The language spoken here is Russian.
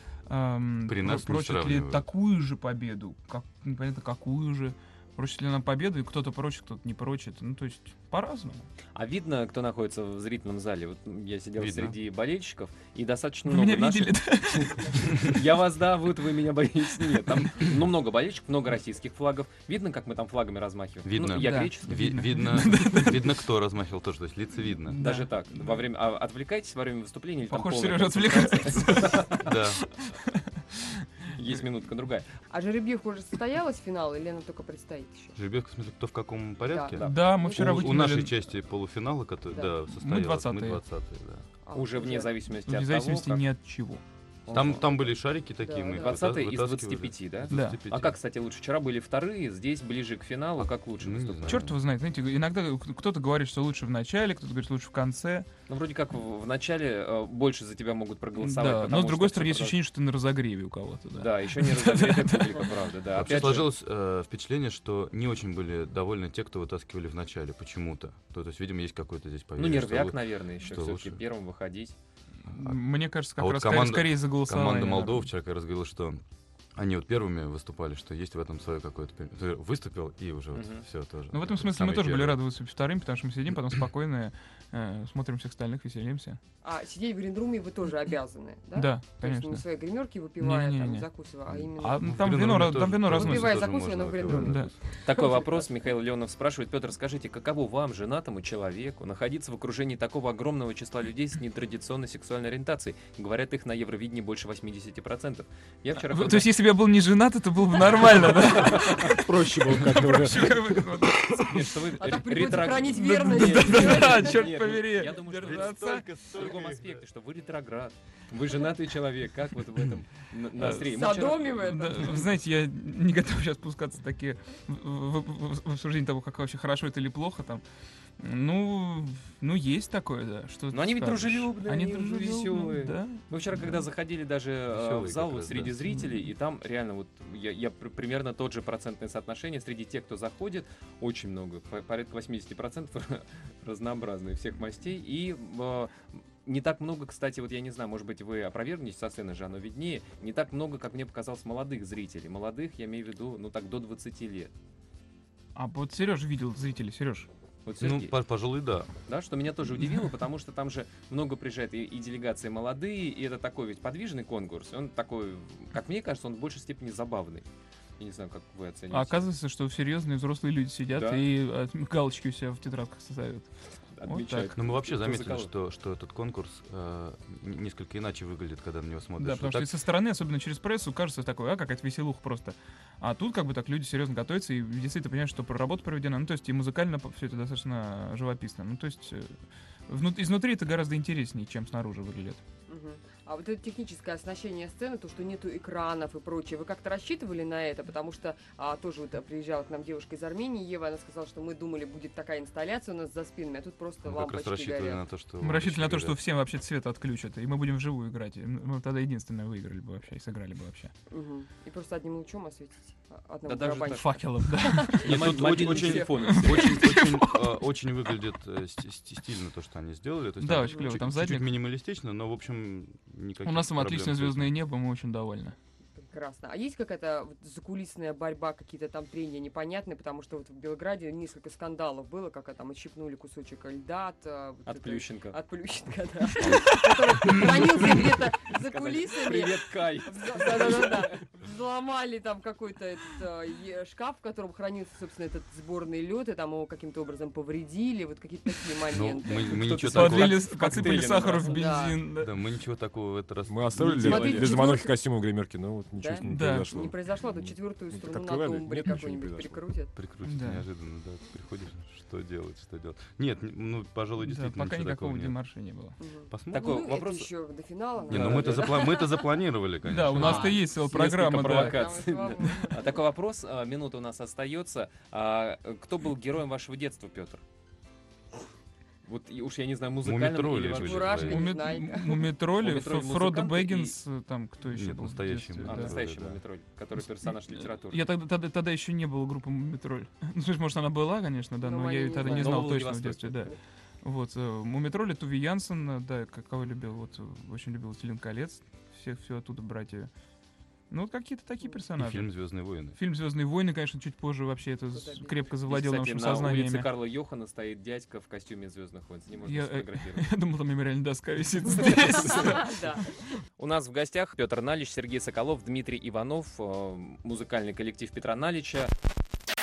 Эм, При нас не прочит ли сравнивают. такую же победу? Как, непонятно, какую же. Прочит ли нам победу, и кто-то прочит, кто-то не прочит. Ну, то есть, по-разному. А видно, кто находится в зрительном зале. Вот я сидел Видно. среди болельщиков, и достаточно Вы много меня наших- видели, Я вас, да, вот вы меня боитесь. Нет, там ну, много болельщиков, много российских флагов. Видно, как мы там флагами размахиваем? Видно. Ну, я Да. греческий. Ви- Видно, видно, кто размахивал тоже, то есть лица видно. Да. Даже так. Во время, а отвлекайтесь во время выступления? или там Похоже, полная Сережа концентрация? Да. Есть минутка другая. А жеребьевка уже состоялась финал или она только предстоит еще? Жеребьевка, в смысле, кто в каком порядке? Ну, да? Да. Да, мы У- вчера у, у выкинули... нашей части полуфинала, который, Да. да, состоялось, мы 20-е. 20-е, да. А, Уже вне зависимости Вне от зависимости того, ни от чего. как... Там, там были шарики такие, Да, мы их да. 20 из вытаскивали. 25, да? Да. 25. А как, кстати, лучше? Вчера были вторые, здесь ближе к финалу, А как лучше Ну, не выступать? знаю. Черт его знает, знаете, иногда к- кто-то говорит, что лучше в начале, кто-то говорит, что лучше в конце. Ну, вроде как в, в начале э, больше за тебя могут проголосовать. Да, но потому с другой что стороны, есть всё ощущение, что ты на разогреве у кого-то, продаж- да. Да, еще не разогретая публика, правда, да. Вообще Опять же, сложилось э, впечатление, что не очень были довольны те, кто вытаскивали в начале, почему-то. То, то есть, видимо, есть какой-то здесь Ну, поверье. что нервяк, вот наверное, еще что все-таки лучше? первым выходить. А- Мне кажется, а как вот раз скорее- команда- скорее за голосование. Команда Молдовы наверное. вчера как раз говорила, что Они вот первыми выступали, что есть в этом свое какое-то... пер- Ты выступил и уже вот Мгм. все тоже. Ну, в этом смысле мы тоже были рады выступить вторым, потому что мы сидим потом спокойно, э, смотрим всех остальных, веселимся. А сидеть в гриндруме вы тоже обязаны, да? Да, То есть не конечно. в своей гримерке выпивая, там, Не-не-не. закусывая, а именно... А, ну, там вино, раз- там вино разносится. Выпивая закусывай, но в гриндруме. Такой вопрос Михаил Леонов спрашивает. Петр, скажите, каково вам, женатому человеку, находиться в окружении такого огромного числа людей с нетрадиционной сексуальной ориентацией? Говорят, их на Евровидении больше 80%. Я вчера... А, То есть, если бы я был не женат, это было бы нормально, да? Проще было как-то уже. Проще, как бы, вот. Нет, что вы А так ре- приходится ретрог- хранить Да, верность. да, да, да, Нет, черт нет, побери, Я думаю, что это держаться. столько- в другом аспекте, что вы ретроград, вы женатый человек, как вот в этом Э, на- настроении? Мы вчера- Содоми в Да, этом. вы знаете, я не готов сейчас пускаться в такие в, в- в- в обсуждение того, как вообще хорошо это или плохо там. Ну, ну есть такое, да. Что Но они ведь скажешь. дружелюбные, они они дружелюбные, веселые. да. Мы вчера, когда заходили даже э, в Весёлые зал как вот раз, среди да. зрителей, и там реально вот я, я при- примерно тот же процентное соотношение среди тех, кто заходит, очень много, по- порядка 80% разнообразные всех мастей. И э, не так много, кстати, вот я не знаю, может быть, вы опровергнете, со сцены же оно виднее, не так много, как мне показалось, молодых зрителей. Молодых, я имею в виду, ну так, до 20 лет. А вот Сереж видел А зрителей, Сереж. Вот Ну, Сергей. по- пожалуй, да. да, что меня тоже удивило, потому что там же много приезжает и, и делегации молодые, и это такой ведь подвижный конкурс, и он такой, как мне кажется, он в большей степени забавный. Я не знаю, как вы оцените. А оказывается, что серьезные взрослые люди сидят Да. и э, галочки у себя в тетрадках составят. Отмечают. так. Но Ну, мы вообще Кто заметили, заколол. что, что этот конкурс э, н- несколько иначе выглядит, когда на него смотришь. да, Вот потому что так- со стороны, особенно через прессу, кажется такое, а какая-то веселуха просто. А тут как бы так люди серьезно готовятся и действительно понимают, что про работа проведена. Ну, то есть и музыкально все это достаточно живописно. Ну, то есть э, внут- изнутри это гораздо интереснее, чем снаружи выглядит. Мгм. А вот это техническое оснащение сцены, то, что нету экранов и прочее, вы как-то рассчитывали на это? Потому что а, тоже вот а, приезжала к нам девушка из Армении, Ева, она сказала, что мы думали, будет такая инсталляция у нас за спинами, а тут Ну, просто мы как раз лампочки рассчитывали горят. на то, что... Мы рассчитывали на то, лампочки что горят. всем вообще цвет отключат, и мы будем вживую играть. И м- Мы тогда единственное выиграли бы вообще и сыграли бы вообще. Мгм. И просто одним лучом осветить а, одного Да даже барабанщика. Факелом, да. И Нет, тут мобильный очень- очень- телефон. Очень, очень, э, очень выглядит э, сти- сти- стильно то, что они сделали. То есть Да, там очень клево. чуть- Там Чуть задник. минималистично, но, в общем, никаких У нас там проблем отличное с этим. звездное небо, мы очень довольны. Прекрасно. А есть какая-то вот закулисная борьба, какие-то там трения непонятные, потому что вот в Белграде несколько скандалов было, как а, там отщипнули кусочек льда от... а, вот От этой- Плющенко. От Плющенко, да. Который хранился где-то за кулисами. Привет, Кай. Вза- Да-да-да. Взломали там какой-то этот, э, е- шкаф, в котором хранился, собственно, этот сборный лед, и там его каким-то образом повредили, вот какие-то такие Ну, моменты. мы, мы Кто-то ничего Подлили, Коктейли такого... подсыпали на сахара нас, в да. бензин. да. Да, мы ничего такого в этот раз... Мы оставили не для, Смотрите, для заманухи четвёртый- костюмы в гримерке, но ну вот ничего Да? с ним не Да. произошло. Не произошло, а то четвертую Ну, струну на открывали? домбре Нет, ничего не какой-нибудь произошло. прикрутят. Прикрутить Да. неожиданно, да. Ты приходишь, что делать, что делать. Нет, н- ну, пожалуй, Да, действительно Пока ничего никакого такого нет. демарша не было. Мгм. Посмотрим. Такой Ну, вопрос- это еще до финала. Не, ну наверное. мы это, запла- мы это запланировали, конечно. А, Да, у нас то есть целая Несколько программа, да. провокаций. Там и свободно. А Такой вопрос, а, минута у нас остается. А, Кто был героем вашего детства, Петр? Вот и уж я не знаю, музыкальным Мумитролли или были. вообще- Бурашки. У Мет- Незнайка. у Метроли, Метроли Фро- Фродо музыканты Бэггинс, э, там кто еще Нет, был в настоящий детстве, А, да. Мумитроль. настоящий Да. Мумитроль, который персонаж литературы. Я тогда, тогда, тогда еще не было группы Мумитроль. Ну, слушай, может, она была, конечно, да, Но но, мы я не ее тогда знаем. не Но знал было не точно в детстве, да. Вот, э, Мумитроли, Туви Янсен, э, да, к- кого любил, вот, э, очень любил «Телин колец», всех, все оттуда, братья. Ну, вот какие-то такие И персонажи. фильм «Звездные войны». Фильм «Звездные войны», конечно, чуть позже вообще это Куда с- без- крепко И, завладел кстати, нашим на улице сознанием. Карла Йохана стоит дядька в костюме Звездных войн. С ним можно Я, э, сфотографировать. Я думал, там мемориальная доска висит здесь. А, Да. У нас в гостях Петр Налич, Сергей Соколов, Дмитрий Иванов, э, музыкальный коллектив Петра Налича.